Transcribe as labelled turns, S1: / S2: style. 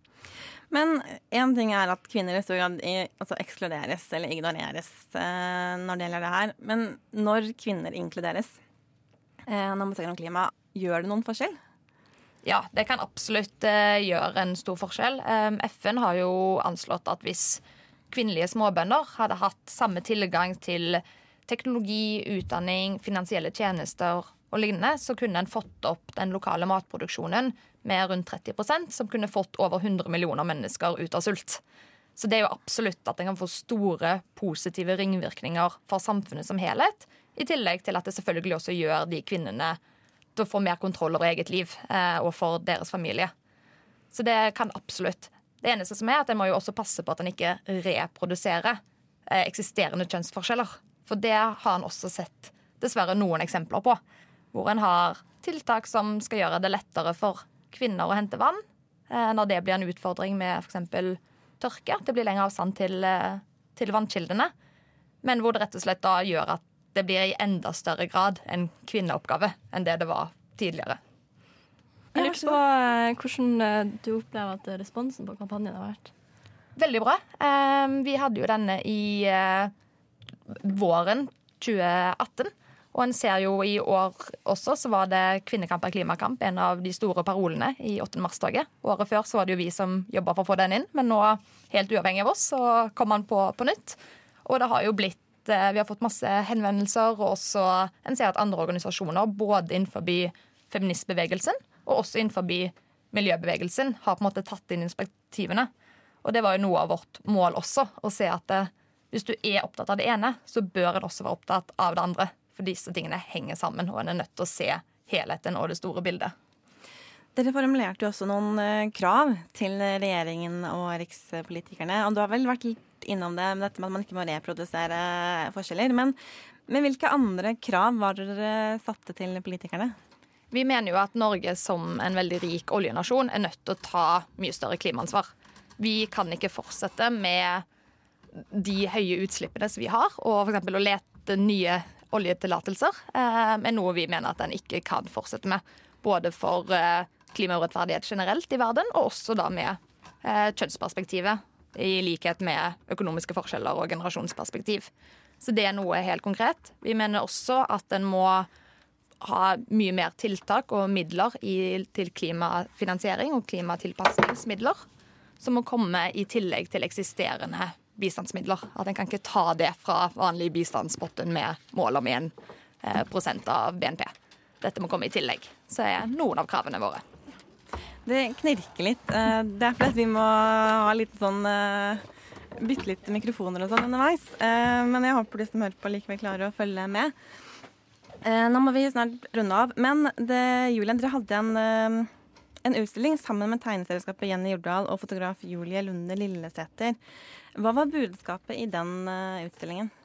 S1: Men én ting er at kvinner i stor grad altså ekskluderes eller ignoreres eh, når det gjelder det her. Men når kvinner inkluderes når man snakker om klima, gjør det noen forskjell?
S2: Ja, det kan absolutt eh, gjøre en stor forskjell. Um, FN har jo anslått at hvis kvinnelige småbønder hadde hatt samme tilgang til teknologi, utdanning, finansielle tjenester og lignende, så kunne en fått opp den lokale matproduksjonen med rundt 30% som kunne fått over 100 millioner mennesker ut av sult. Så det er jo absolutt at en kan få store positive ringvirkninger for samfunnet som helhet. I tillegg til at det selvfølgelig også gjør de kvinnene til å få mer kontroll over eget liv eh, og for deres familie. Så det kan absolutt. Det eneste som er at en må jo også passe på at en ikke reproduserer eh, eksisterende kjønnsforskjeller. For det har en også sett dessverre noen eksempler på. Hvor en har tiltak som skal gjøre det lettere for kvinner å hente vann. Eh, når det blir en utfordring med f.eks. tørke. Det blir lengre avstand til, eh, til vannkildene. Men hvor det rett og slett da gjør at det blir i enda større grad en kvinneoppgave enn det det var tidligere.
S3: Jeg lurer på eh, hvordan eh, du opplever at responsen på kampanjen har vært.
S2: veldig bra. Eh, vi hadde jo denne i eh, våren 2018. Og en ser jo i år også, så var det Kvinnekamp er klimakamp en av de store parolene i 8. mars-toget. Året før så var det jo vi som jobba for å få den inn, men nå, helt uavhengig av oss, så kom han på på nytt. Og det har jo blitt eh, Vi har fått masse henvendelser, og også en ser at andre organisasjoner, både innenfor feministbevegelsen og også innenfor miljøbevegelsen, har på en måte tatt inn inspektivene. Og det var jo noe av vårt mål også, å se at det, hvis du er opptatt av det ene, så bør en også være opptatt av det andre. For disse tingene henger sammen, og en er nødt til å se helheten og det store bildet.
S1: Dere formulerte jo også noen eh, krav til regjeringen og rikspolitikerne. Og du har vel vært litt innom det med dette med at man ikke må reprodusere forskjeller. Men, men hvilke andre krav var dere satte til politikerne?
S2: Vi mener jo at Norge som en veldig rik oljenasjon er nødt til å ta mye større klimaansvar. Vi kan ikke fortsette med de høye utslippene som vi har, og f.eks. å lete nye oljetillatelser, eh, er noe vi mener at en ikke kan fortsette med. Både for eh, klimaurettferdighet generelt i verden, og også da med eh, kjønnsperspektivet. I likhet med økonomiske forskjeller og generasjonsperspektiv. Så det er noe helt konkret. Vi mener også at en må ha mye mer tiltak og midler i, til klimafinansiering og klimatilpasningsmidler. Som må komme i tillegg til eksisterende bistandsmidler. At en kan ikke ta det fra vanlig bistandspotten med mål om 1 eh, av BNP. Dette må komme i tillegg. Så er noen av kravene våre.
S1: Det knirker litt. Eh, det er fordi vi må ha litt sånn eh, Bytte litt mikrofoner og sånn underveis. Men jeg håper de som hører på, likevel klarer å følge med. Nå må vi snart runde av. Men det, Julian, dere hadde en en utstilling sammen med tegneselskapet Jenny Jordal og fotograf Julie Lunde Lillesæter. Hva var budskapet i den utstillingen?